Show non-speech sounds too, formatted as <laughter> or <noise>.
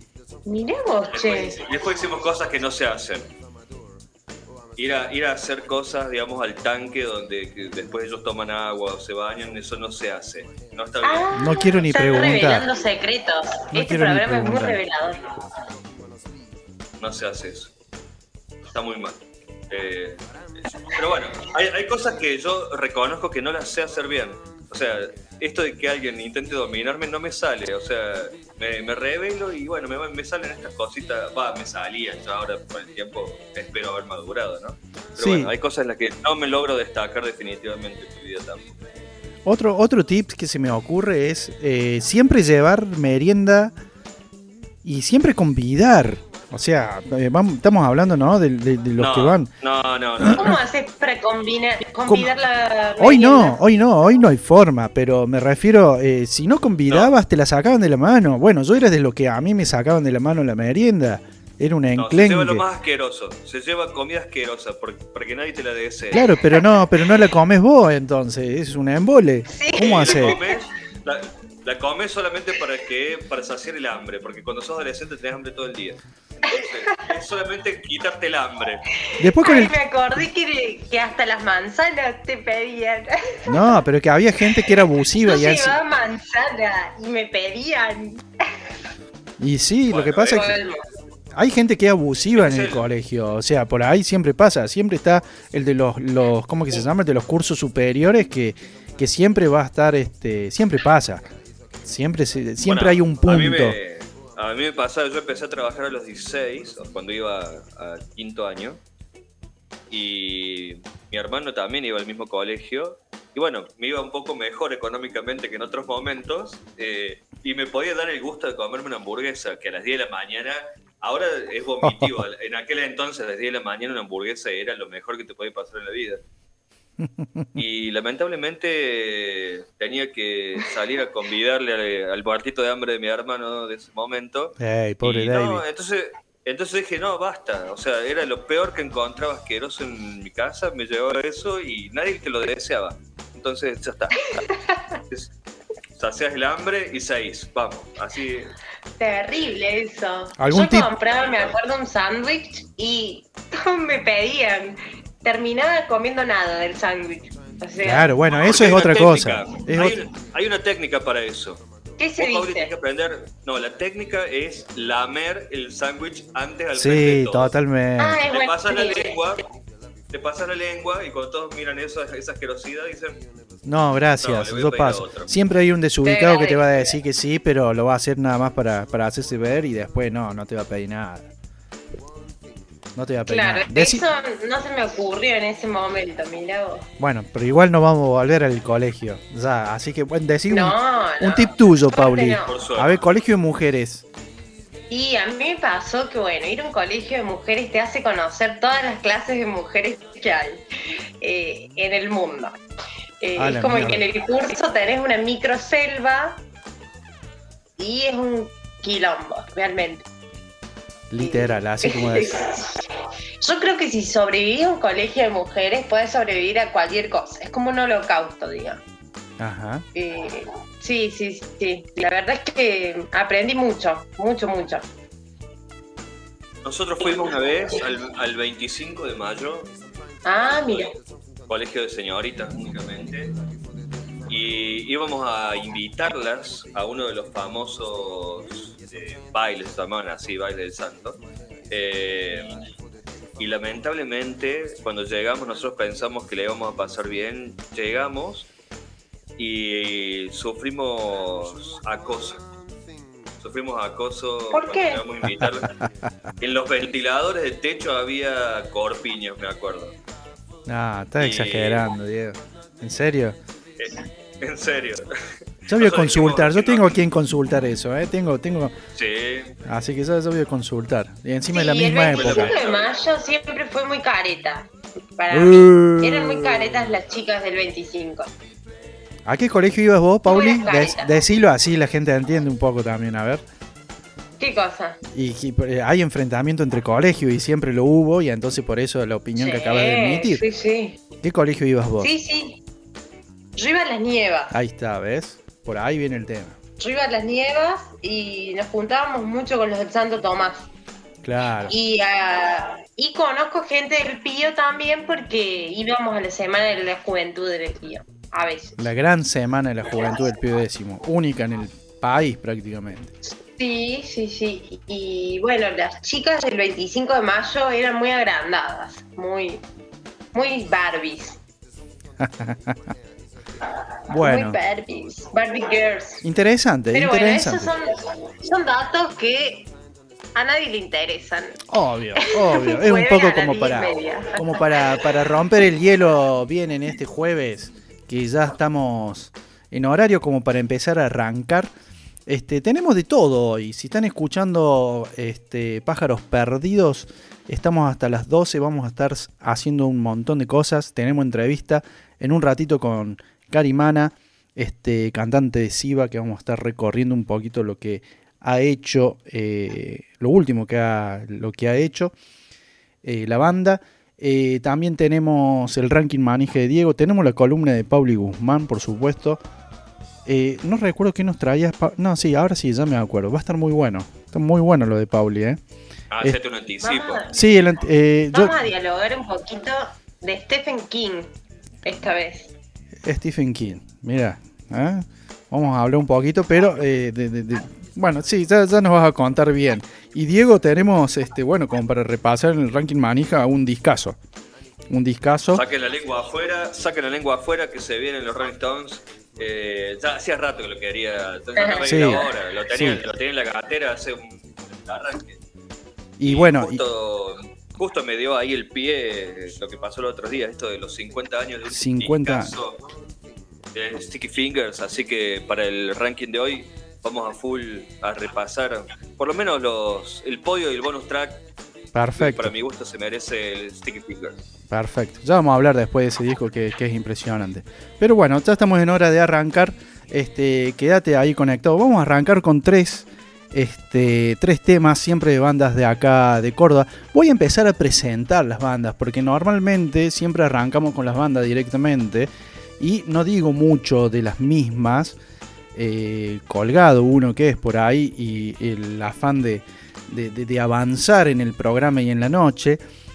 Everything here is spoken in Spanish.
mirá vos, che. después, después hicimos cosas que no se hacen. Ir a, ir a hacer cosas, digamos, al tanque donde después ellos toman agua o se bañan, eso no se hace. No está bien. Ah, No quiero ni están preguntar. revelando secretos. No este programa es muy revelador. no se hace eso. Está muy mal. Eh, pero bueno, hay, hay cosas que yo reconozco que no las sé hacer bien. O sea, esto de que alguien intente dominarme no me sale. O sea, me, me revelo y bueno, me, me salen estas cositas. Va, me salían. Yo ahora con el tiempo espero haber madurado, ¿no? Pero Sí. bueno, hay cosas en las que no me logro destacar definitivamente en mi vida tampoco. Otro, otro tip que se me ocurre es eh, siempre llevar merienda y siempre convidar. O sea, eh, vamos- estamos hablando, ¿no? De, de- de los no, que van. No, no, no. ¿Cómo haces para combinar, convidar la Hoy no, hoy no, hoy no hay forma, pero me refiero, eh, si no convidabas, te la sacaban de la mano. Bueno, yo era de lo que a mí me sacaban de la mano la merienda. Era un No, se enclenque. lleva lo más asqueroso. Se lleva comida asquerosa porque, porque nadie te la desee. Claro, pero no, pero no la comes vos, entonces, es un embole. ¿Cómo haces? la, la comes solamente para que para saciar el hambre, porque cuando sos adolescente tenés hambre todo el día. Es solamente quitarte el hambre. Después con Ay, el... me acordé que, que hasta las manzanas te pedían. <laughs> No, pero que había gente que era abusiva Yo y así. llevaba manzana y me pedían. Y sí, lo que pasa es que hay gente que es abusiva en el colegio. O sea, por ahí siempre pasa. Siempre está el de los, los ¿cómo que se llama? El de los cursos superiores que, que siempre va a estar, este, siempre pasa. Siempre, siempre Bueno, hay un punto. A mí, me, a mí me pasaba, yo empecé a trabajar a los 16, cuando iba a quinto año, y mi hermano también iba al mismo colegio, y bueno, me iba un poco mejor económicamente que en otros momentos, eh, y me podía dar el gusto de comerme una hamburguesa, que a las 10 de la mañana, ahora es vomitivo, <laughs> en aquel entonces a las 10 de la mañana una hamburguesa era lo mejor que te podía pasar en la vida. Y lamentablemente tenía que salir a convidarle al, al muertito de hambre de mi hermano de ese momento. Ey, pobre Y David. no, entonces, entonces dije, no, basta. O sea, era lo peor que encontraba asqueroso en mi casa, me llevaba eso y nadie te lo deseaba. Entonces, ya está. Es- Sacias el hambre y seis, vamos. Así, Terrible eso. ¿Algún Yo compraba, me acuerdo, un sándwich y <laughs> me pedían. Terminaba comiendo nada del sándwich. O sea, Claro, bueno, eso es otra cosa. Es hay, otra- una, hay una técnica para eso. ¿qué se Vos, que dice? aprender. No, la técnica es lamer el sándwich antes al frente de Sí, todos. totalmente. Ah, es pasas la lengua, te pasas la lengua y cuando todos miran eso, esa asquerosidad dicen, No, No, gracias, le a yo paso. Siempre hay un desubicado que te va a decir que sí, pero lo va a hacer nada más para, para hacerse ver y después no, no te va a pedir nada. No te va a pedir Claro, nada. Deci- eso no se me ocurrió en ese momento, mirá vos. Bueno, pero igual no vamos a volver al colegio. Ya, así que bueno, decir un, No, un no. tip tuyo, Pauli. no. A ver, colegio de mujeres. Y a mí me pasó que, bueno, ir a un colegio de mujeres te hace conocer todas las clases de mujeres que hay eh, en el mundo. Eh, es como mierda. que en el curso tenés una microselva y es un quilombo, realmente. Literal, así como es. <laughs> Yo creo que si sobrevivís a un colegio de mujeres, puedes sobrevivir a cualquier cosa. Es como un holocausto, digamos. Ajá. Eh, sí, sí, sí. La verdad es que aprendí mucho, mucho, mucho. Nosotros fuimos una vez al, al 25 de mayo, Ah, mira. colegio de señoritas únicamente, y íbamos a invitarlas a uno de los famosos eh, bailes, se llamaban así, baile del santo. Eh, y lamentablemente, cuando llegamos, nosotros pensamos que le íbamos a pasar bien. Llegamos y sufrimos acoso. Sufrimos acoso ¿Por qué? llegamos a invitarlas. En los ventiladores del techo había corpiños, me acuerdo. Ah, estás Y- exagerando, Diego. ¿En serio? Eh, <laughs> En serio. Yo voy a consultar, yo tengo a quien consultar eso, ¿eh? Tengo, tengo, Sí, así que yo, yo voy a consultar. Y encima Sí, de la misma el 25 época. de mayo siempre fue muy careta. Para Uh. mí. Eran muy caretas las chicas del 25. ¿A qué colegio ibas vos, Pauli? Decilo así, la gente entiende un poco también, a ver. ¿Qué cosa? Y, y, eh, hay enfrentamiento entre colegios y siempre lo hubo, y entonces por eso la opinión que acabas de emitir. Sí, sí. ¿Qué colegio ibas vos? Sí, sí. A las nievas. Ahí está, ¿ves? Por ahí viene el tema. A las nievas y nos juntábamos mucho con los del Santo Tomás. Claro. Y, ah, y conozco gente del Pío también porque íbamos a la Semana de la Juventud del Pío. A veces. La gran semana de la juventud del Pío décimo, única en el país prácticamente. Sí, sí, sí. Y bueno, las chicas del 25 de mayo eran muy agrandadas, muy, muy Barbies. <laughs> Bueno, Muy Barbies, Barbie Girls. interesante, Pero bueno, interesante. esos son, son datos que a nadie le interesan. Obvio, <laughs> obvio. Es un poco como para, como para, para romper el hielo bien en este jueves, que ya estamos en horario como para empezar a arrancar. Este, tenemos de todo hoy. Si están escuchando este, Pájaros Perdidos, estamos hasta las 12. Vamos a estar haciendo un montón de cosas. Tenemos entrevista en un ratito con Carimana, este, cantante de Siva, que vamos a estar recorriendo un poquito lo que ha hecho, eh, lo último que ha, lo que ha hecho eh, la banda. Eh, también tenemos el ranking manije de Diego, tenemos la columna de Pauli Guzmán, por supuesto. Eh, no recuerdo qué nos traías. Pa- no, sí, ahora sí, ya me acuerdo. Va a estar muy bueno. Está muy bueno lo de Pauli, ¿eh? Ah, hacete un anticipo. Vamos a, Sí, el ant- yo- vamos a dialogar un poquito de Stephen King esta vez. Stephen King, mira. ¿eh? Vamos a hablar un poquito, pero eh, de- de- de- bueno, sí, ya, ya nos vas a contar bien. Y Diego, tenemos, este, bueno, como para repasar en el ranking manija, un discazo. Un discazo. Saquen la lengua afuera, saquen la lengua afuera que se vienen los Rolling Stones. Eh, ya hacía rato que lo quería. Entonces, no Sí, ahora. Lo tenía, sí. lo tenía en la cartera hace un arranque. Y bueno, y- Justo, me dio ahí el pie eh, lo que pasó los otros días, esto de los 50 años de un 50 discazo de Sticky Fingers. Así que para el ranking de hoy vamos a full a repasar por lo menos los el podio y el bonus track. perfecto. Para mi gusto se merece el Sticky Fingers. Perfecto. Ya vamos a hablar después de ese disco que, que es impresionante. Pero bueno, ya estamos en hora de arrancar. Este, quédate ahí conectado. Vamos a arrancar con tres, este, tres temas, siempre de bandas de acá de Córdoba. Voy a empezar a presentar las bandas, porque normalmente siempre arrancamos con las bandas directamente. Y no digo mucho de las mismas. eh, colgado uno que es por ahí y el afán de, de- avanzar en el programa y en la noche.